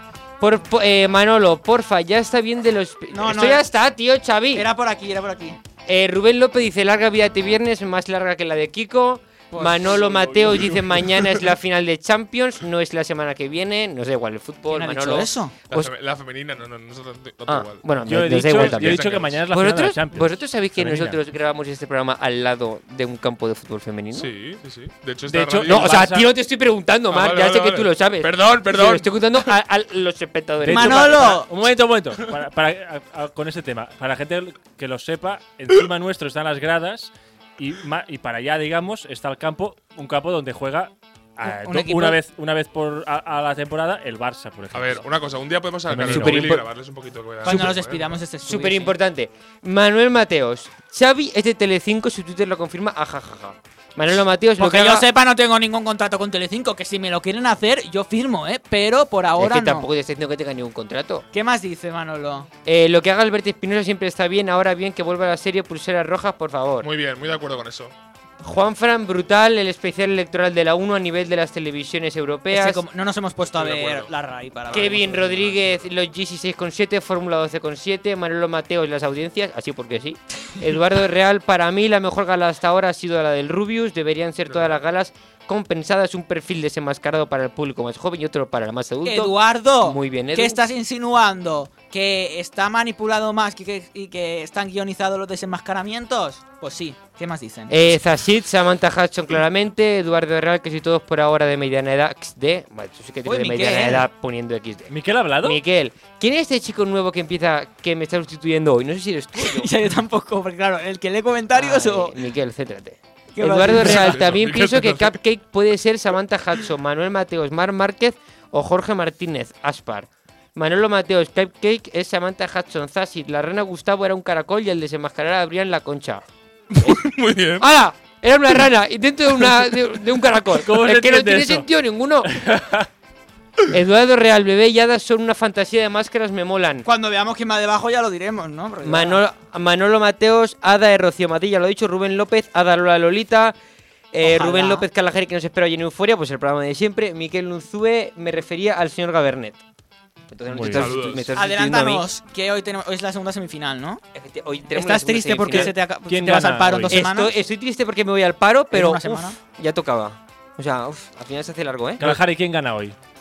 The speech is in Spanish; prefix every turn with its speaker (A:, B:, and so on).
A: por, po- eh, Manolo, porfa, ya está bien de los...
B: No,
A: Esto
B: no,
A: ya
B: eh.
A: está, tío, Xavi.
B: Era por aquí, era por aquí.
A: Eh, Rubén López dice, larga vida este viernes, más larga que la de Kiko.
B: Pues-
A: Manolo Mateo dice, mañana es la final de Champions, no es la semana que viene, nos da igual el fútbol,
B: ¿Quién ha
A: Manolo.
B: dicho eso?
C: La,
A: Os-
C: feme- la femenina, no, no, no es tanto tanto
A: pues Ah,
C: igual.
A: bueno,
D: Yo he
A: nos- nos
D: dicho,
A: da igual
D: yo he
A: también.
D: dicho que mañana es la final de la
A: ¿Vosotros,
D: Champions.
A: vosotros sabéis que
D: Femenina.
A: nosotros grabamos este programa al lado de un campo de fútbol femenino?
C: Sí, sí, sí. De hecho,
D: De
C: esta
D: hecho,
C: radio-
A: No, o sea, a
D: Barça-
A: ti no te estoy preguntando,
C: Ah,
A: Marc,
C: vale,
A: ya
C: vale,
A: sé que
C: vale.
A: tú lo sabes.
C: Perdón,
A: Se
C: perdón.
A: lo estoy contando a, a los espectadores.
D: hecho,
B: ¡Manolo!
D: para- para- un momento, un momento. Para- para- a- a- con ese tema, para la gente que lo sepa, encima nuestro están las gradas y, ma- y para allá, digamos, está el campo, un campo donde juega ah,
B: Un- un
D: do-
B: equipo-
D: una vez una vez por a, a la temporada el Barça, por ejemplo.
C: A ver, una cosa, un día podemos sacar a
D: Femenino.
C: Willy y
A: Superimpo-
C: grabarles un poquito.
B: Cuando nos despidamos de este estudio.
A: Súper
B: sí.
A: importante. Manuel Mateos. Xavi es de Telecinco, su Twitter lo confirma. Ajajaja. Manolo Mateos lo que
B: Porque yo
A: haga-
B: sepa, no tengo ningún contrato con Telecinco, que si me lo quieren hacer, yo firmo, ¿eh? Pero por
A: Es
B: ahora
A: que
B: no.
A: tampoco te está diciendo que tenga ningún contrato.
B: ¿Qué más dice Manolo?
A: Eh, lo que haga Alberto Espinosa siempre está bien. Ahora bien, que vuelva a la serie Pulseras Rojas, por favor.
C: Muy bien, muy de acuerdo con eso.
A: Juan Fran, brutal. El especial electoral de la 1 a nivel de las televisiones europeas.
B: Ese como- no nos hemos puesto a
C: Estoy de
B: ver
C: acuerdo.
B: la RAI para ver.
A: Kevin Rodríguez, los GC 6,7, Fórmula 12,7, Manolo Mateos, las audiencias, así porque sí. Eduardo Real, para mí la mejor gala hasta ahora ha sido la del Rubius, deberían ser todas las galas compensadas, un perfil desenmascarado para el público más joven y otro para el más adulto.
B: Eduardo,
A: Muy bien, Edu.
B: ¿qué estás insinuando? ¿Que está manipulado más que, que- y que están guionizados los desenmascaramientos? Pues sí, ¿qué más dicen?
A: Eh, Zasid, Samantha Hudson claramente, Eduardo Real, que si todos por ahora de mediana edad, XD, vale, tú sí que
B: Uy,
A: tienes de
B: Miquel.
A: mediana edad poniendo XD.
D: ¿Miquel ha hablado?
A: Miquel, ¿quién es este chico nuevo que empieza, que me está sustituyendo hoy? No sé si eres tú o yo.
B: Ya yo tampoco, porque claro, el que lee comentarios
A: Ay,
B: o...
A: Miquel, céntrate.
B: ¿Qué vas a
A: Eduardo
B: decir?
A: Real,
C: Eso,
A: también
C: Miquel,
A: pienso que
C: céntrate.
A: Cupcake puede ser Samantha Hudson, Manuel Mateos, Mar Márquez o Jorge Martínez, Aspar. Manolo Mateos, Cupcake es Samantha Hudson, Zassit, la rana Gustavo era un caracol y el desenmascarar abrían la concha.
C: muy bien.
A: ¡Hala! Era una rana y dentro de, una, de, de un caracol.
D: ¿Cómo
A: es
D: se
A: que no
D: entiende
A: tiene
D: eso?
A: sentido ninguno. Eduardo Real, Bebé y Ada son una fantasía de máscaras, me molan.
B: Cuando veamos quién va debajo ya lo diremos, ¿no? Porque-
A: Manolo, Manolo Mateos, Ada de Rocío Matilla, lo ha dicho Rubén López, Ada Lola Lolita, eh,
B: Ojalá.
A: Rubén López Calajeri que nos espera hoy en Euforia, pues el programa de siempre, Miquel Nunzúe, me refería al señor Gabernet. Entonces
D: Muy
A: me estás,
C: bien.
A: sustitu- me estás sustituyendo a mí.
B: Adelántanos, que hoy, tenemos, hoy es la segunda semifinal, ¿no?
A: Efecti- hoy tenemos la
B: Estás
A: segunda
B: triste porque se
A: semifinal.
B: te, aca-
D: ¿Quién
B: te vas
D: gana
B: al paro en
D: hoy?
B: dos
A: estoy,
B: semanas.
A: estoy triste porque me voy al paro, pero
B: una
A: uf,
B: semana?
A: ya tocaba. O sea, uf, al final se hace largo, ¿eh?
D: Kalahari, ¿quién gana hoy?